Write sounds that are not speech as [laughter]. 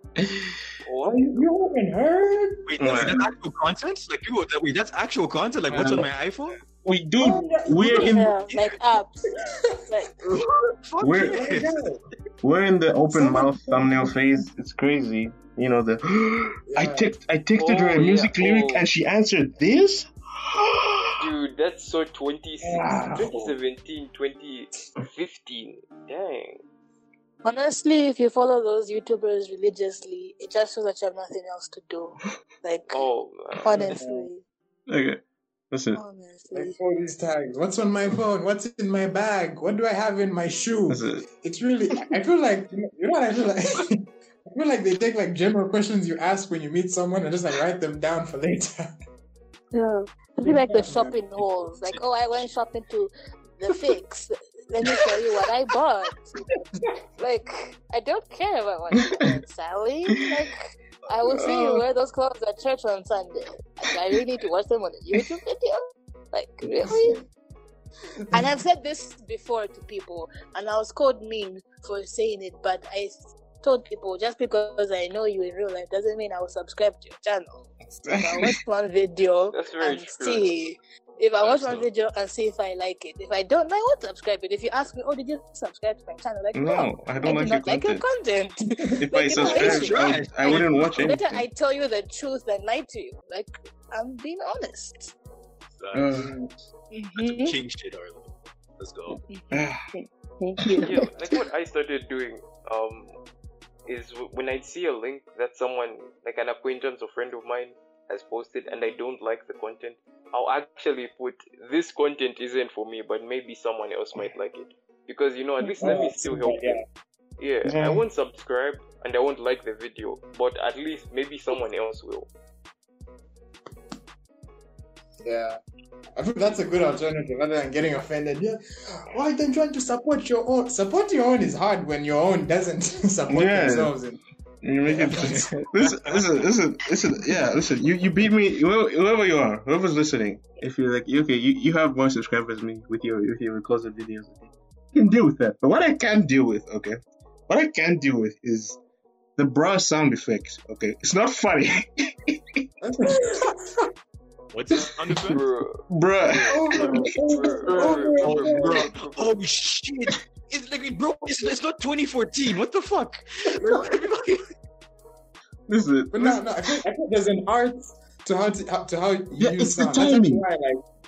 What? You haven't heard? Wait, that's, that's actual content? Like people, that, wait, that's actual content. Like what's on my iPhone? we dude, we're in Yeah, like apps. [laughs] like We're- we're in the open Someone- mouth thumbnail phase. It's crazy. You know the [gasps] I Yeah. text I texted her Oh, a music yeah. lyric Oh. and she answered this. [gasps] Dude, that's so 26, Wow. 2017, 2015. Dang. honestly, if you follow those YouTubers religiously, it just feels that you have nothing else to do. Like Oh, man. honestly, Okay, listen, honestly. Like all these tags. What's on my phone? What's in my bag? What do I have in my shoe? listen. It's really. I feel like you know what I feel like. [laughs] I feel like they take like general questions you ask when you meet someone and just like write them down for later. Yeah. Feel like the shopping hauls. Like, oh, I went shopping to the fix. Let me tell you what I bought. Like, I don't care about what you bought, Sally. Like, I will see you wear those clothes at church on Sunday. Like, I really need to watch them on a YouTube video. Like, really? And I've said this before to people, and I was called mean for saying it, but I told people just because I know you in real life doesn't mean I will subscribe to your channel. If I [laughs] watch one video That's very and true. see if I watch That's one true. video and see if I like it. If I don't, I won't subscribe it. If you ask me, oh, did you subscribe to my channel? Like, no, No, I I don't do like your not like your content. content. If [laughs] Like, I you know, I, would- I wouldn't watch Better. I tell you the truth than lie to you. Like, I'm being honest. That's, that's some king shit, Harley. Let's go. Thank you. [laughs] yeah, like what I started doing um is when I see a link that someone like an acquaintance or friend of mine has posted and I don't like the content, I'll actually put this content isn't for me, but maybe someone else might like it because you know at least let me still help them. Yeah, I won't subscribe and I won't like the video, but at least maybe someone else will. Yeah. I think that's a good alternative rather than getting offended. Yeah. Why then trying to support your own? Support your own is hard when your own doesn't [laughs] support Yeah. themselves. And, You make it. [laughs] listen, listen, listen, listen. Yeah, listen. You you beat me. Whoever, whoever you are, whoever's listening. If you're like okay, you, you have more subscribers than me with your with your closer videos. You can deal with that. But what I can't deal with, okay, what I can't deal with is the bruh sound effects. Okay, it's not funny, [laughs] What's this on? Bruh. [laughs] bruh. Oh, bro. Oh shit! It's like, bro, it's, it's not 2014. What the fuck? Everybody- [laughs] Listen, but no, no. I think, I think there's an art to how to, how, to how you Yeah, use it's the sound. That's timing. why, like,